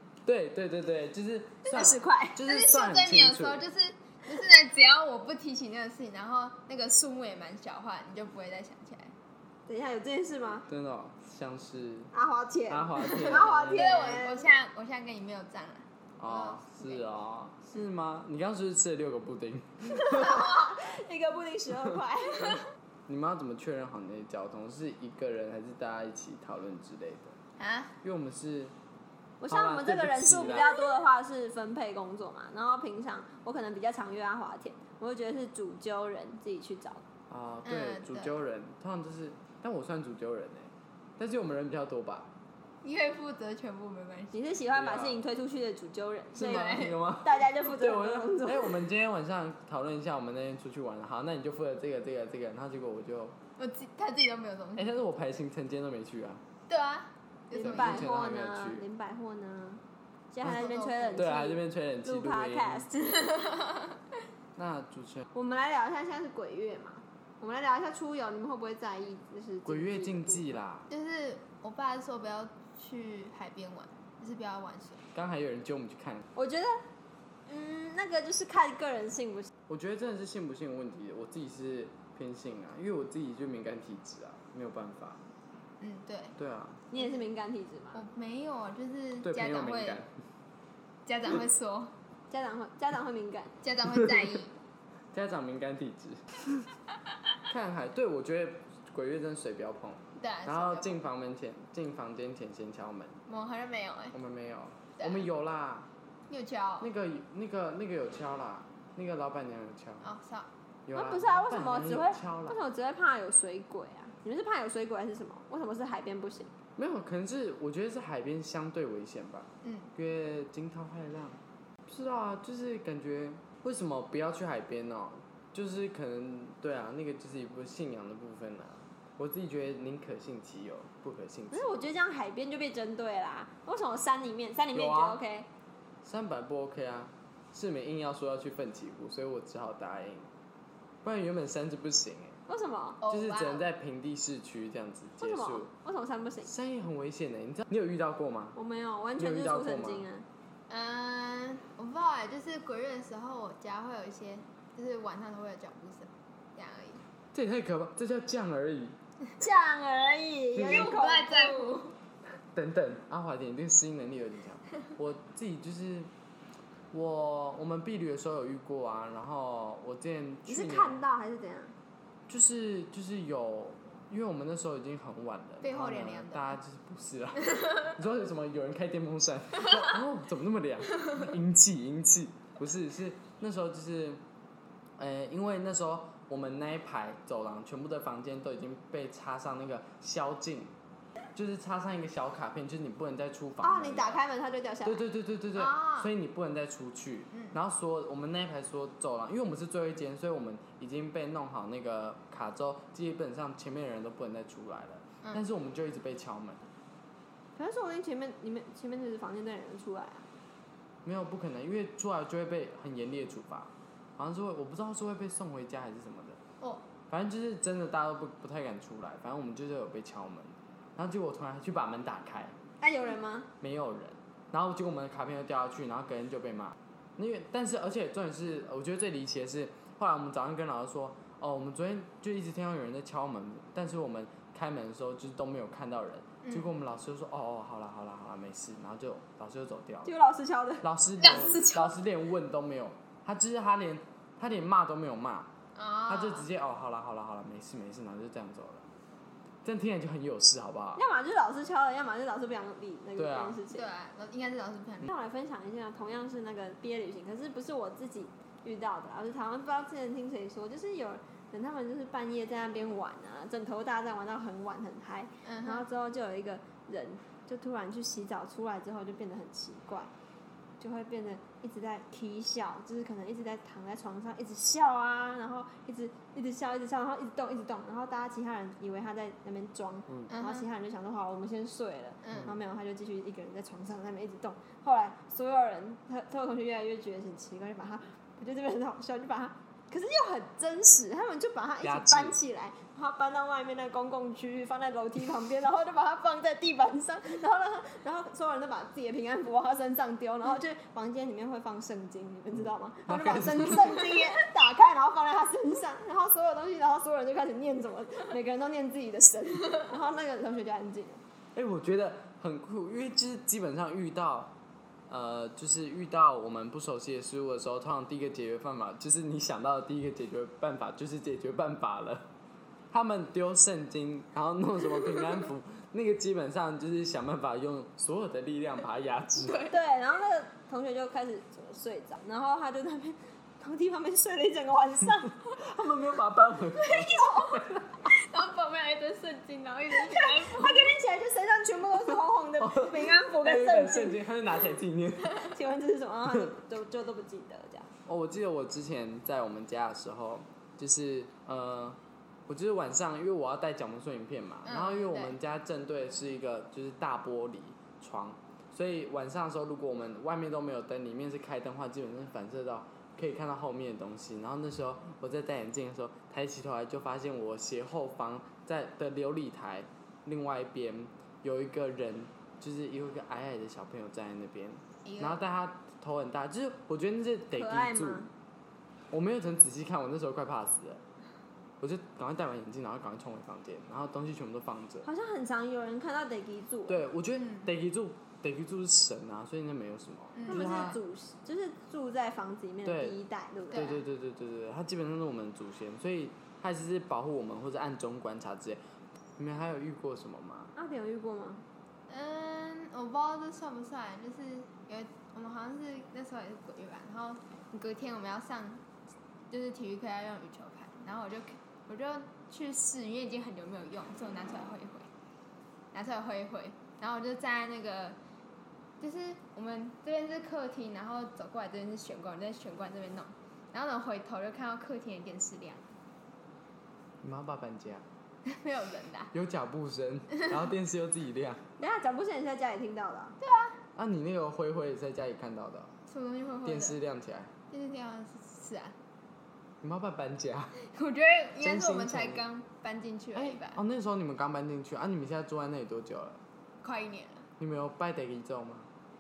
对对对对，就是算二十块。就但是是秀算珍很你有清楚时。候就是就是呢，只要我不提起那个事情，然后那个数目也蛮小的话，你就不会再想起来。等一下有这件事吗？真的哦、像是阿华田，阿华田，阿华因为田我我现在我现在跟你没有账了，哦，是哦，是吗？你刚刚是不是吃了六个布丁？一个布丁十二 块。你们要怎么确认好你的交通？是一个人还是大家一起讨论之类的？啊，因为我们是我像我们这个人数比较多的话是分配工作嘛，然后平常我可能比较常约阿华田，我会觉得是主揪人自己去找。啊、对嗯主对揪人，通常就是，但我算主揪人哎、但是我们人比较多吧？你可以负责全部没关系。你是喜欢把事情推出去的主揪人，所啊是以 吗？有吗？大家就负对，责我很多工就作哎、。我们今天晚上讨论一下，我们那天出去玩了，好，那你就负责这个这个这个，然后结果我就，我自他自己都没有东哎、西。但是我排行程今天都没去啊，对啊，有什林么百意明思？显都货还没有呢去？林百货呢？现在还在那边吹冷气，对啊，还这边吹冷气嗯录录音。 podcast。那主持人， 我们来聊一下，现在是鬼月嘛？我们来聊一下出游，你们会不会在意？就是鬼月禁禁忌忌啦，就是我爸说不要去海边玩，就是不要玩水。刚还有人揪我们去看，的部分。我觉得，嗯，那个就是看个人信不信。我觉得真的是信不信的问题，我自己是偏信啊，因为我自己就敏感体质啊，没有办法。嗯，对，对啊，你也是敏感体质我哦吗？没有，啊就是对家朋友长敏会感，家长 会说，家长会家长会敏感，家长会在意。家长敏感体质。 看海，对我觉得鬼月真的水不要碰，对啊，然后是这样进房门前，进房间前先敲门。我好像没有哎，我们没有，对我们有啦，你有敲哦那个那个那个有敲啦，那个老板娘有敲，哦，少有啦。啊不是啊为什么老板娘只会有敲为啦什？么只会怕有水鬼啊？你们是怕有水鬼还是什么？为什么是海边不行？没有，可能是我觉得是海边相对危险吧。嗯，因为惊涛骇浪。不知道啊，就是感觉为什么不要去海边哦？就是可能对啊，那个就是一部信仰的部分啦、我自己觉得宁可信其有，不可信可其是无。我觉得这样海边就被针对啦。为什么山里面山里面你有觉得啊 OK？三百不 OK 啊，世美硬要说要去奋起湖，所以我只好答应。不然原本山是不行哎、为什么？哦就是只能哇在平地市区这样子为结什束么。？为什么山不行？山也很危险欸的、你知道你有遇到过吗？我没有，完全就是出神经啊！嗯，我不知道哎、就是鬼月的时候，我家会有一些，就是晚上都会有脚步声，这样而已。这也太可怕，这叫降而已。这样而已，因有为点我恐不太在怖。乎。等等，阿华田这个适应能力有点 强。我自己就是，我我们避旅的时候有遇过啊，然后我之前你去是年看到还是怎样？就是就是有，因为我们那时候已经很晚了，背后然呢凉凉的大家就是不是啊？ 你说有什么有人开电风扇，哦，怎么那么凉？阴气阴气，不是，是那时候就是，呃，因为那时候我们那一排走廊全部的房间都已经被插上那个宵禁，就是插上一个小卡片，就是你不能再出房哦，门你了打开门它就掉下来对。对对对对对，啊所以你不能再出去。嗯然后所有我们那一排所有走廊，因为我们是最后一间，所以我们已经被弄好那个卡之后，基本上前面的人都不能再出来了。嗯但是我们就一直被敲门，可是说不定前面你们前面就是房间那人出来啊。没有不可能，因为出来就会被很严厉的处罚，好像是会我不知道是会被送回家还是什么的。哦，反正就是真的大家都不不太敢出来，反正我们就是有被敲门，然后结果我突然去把门打开，哎、有人吗？没有人，然后结果我们的卡片就掉下去，然后隔天就被骂。因为但是而且重点是，我觉得最离奇的是，后来我们早上跟老师说，哦，我们昨天就一直听到有人在敲门，但是我们开门的时候就是都没有看到人。嗯结果我们老师就说，哦哦，好啦好啦好啦，没事，然后就老师就走掉了。就有老师敲的。老师两连次敲老师连问都没有，他就是他连他连骂都没有骂，啊，他就直接哦，好啦好啦好啦，没事没事，然后就这样走了。这样听起来就很有事，好不好？要么就是老师敲了，要么就是老师不想理那个对这啊件事情对。啊，老应该是老师不想理那我来分享一下，同样是那个毕业旅行，可是不是我自己遇到的啦，而是台湾不知道之前听谁说，就是有人他们就是半夜在那边玩啊，枕头大战玩到很晚很嗨，嗯然后哼，之后就有一个人就突然去洗澡，出来之后就变得很奇怪，就会变得一直在啼笑，就是可能一直在躺在床上一直笑啊，然后一直一直笑一直笑，然后一直动一直动，然后大家其他人以为他在那边装，然嗯后其哼，他人就想说好，我们先睡了。然后嗯，没有，他就继续一个人在床上那边一直动。后来所有人，他所有同学越来越觉得很奇怪，就把他，我觉得这边很好笑，就把他，可是又很真实，他们就把他压一制起搬起来，然后搬到外面那公共区域，放在楼梯旁边，然后就把它放在地板上，然后让他，然后所有人都把自己的平安符往他身上丢，然后就房间里面会放圣经，你们知道吗？他就把圣嗯圣经也打开，然后放在他身上，然后所有东西，然后所有人就开始念什么，每个人都念自己的神，然后那个同学就安静了。哎、我觉得很酷，因为就是基本上遇到，呃，就是遇到我们不熟悉的事物的时候，通常第一个解决办法就是你想到的第一个解决办法就是解决办法了。他们丢圣经，然后弄什么平安符， 那个基本上就是想办法用所有的力量把它压制。 对，然后那个同学就开始睡着，然后他就在那边楼梯旁边睡了一整个晚 上。他们没有把它搬回来。然后旁边还一堆圣经，然后一堆财富，他隔天起来就身上全部都是红红的平安符他有一跟圣本圣经，经，他就拿起来纪念。请问这是什么？然后他就就就都不记得这样。哦，我记得我之前在我们家的时候，就是呃，我就是晚上，因为我要带角膜塑影片嘛，嗯然后因为我对们家正对是一个就是大玻璃窗，所以晚上的时候，如果我们外面都没有灯，里面是开灯的话，基本上是反射到可以看到后面的东西。然后那时候我在戴眼镜的时候，抬起头来就发现我斜后方在的琉璃台另外一边有一个人，就是有一个矮矮的小朋友站在那边。 一然后个但他头很大，就是我觉得那是得可爱盯住吗。我没有很仔细看，我那时候快怕死了，我就赶快戴完眼镜，然后赶快冲回房间，然后东西全部都放着。好像很常有人看到得基柱，对，我觉得嗯得记住，得记住是神啊，所以那没有什么。他们嗯就是他是主，就是住在房子里面的对第一代，对不对对？对对对对对，他基本上是我们的祖先，所以他只是保护我们或者暗中观察之类。你们还有遇过什么吗？阿啊平有遇过吗？嗯，我不知道这算不算，就是有一我们好像是那时候也是鬼月吧，然后隔天我们要上就是体育课要用羽球拍，然后我就我就去试，因为已经很久没有用，所以我拿出来挥一挥，拿出来挥一挥，然后我就站在那个就是我们这边是客厅，然后走过来这边是玄关，我就在玄关这边弄，然后呢回头就看到客厅的电视亮， 你们要不要搬家？没有人啦、有脚步声，然后电视又自己亮。等一下，脚步声也是在家里听到的啊、啊，你那个灰灰在家里看到的哦，什么东西会挥电的？视亮起来，电视亮是是啊。你们要不要搬家？ 我觉得应该真是心我们才诚意刚搬进去而已吧，哦，那时候你们刚搬进去啊？你们现在住在那里多久了？快一年了，你们有拜得一咒吗？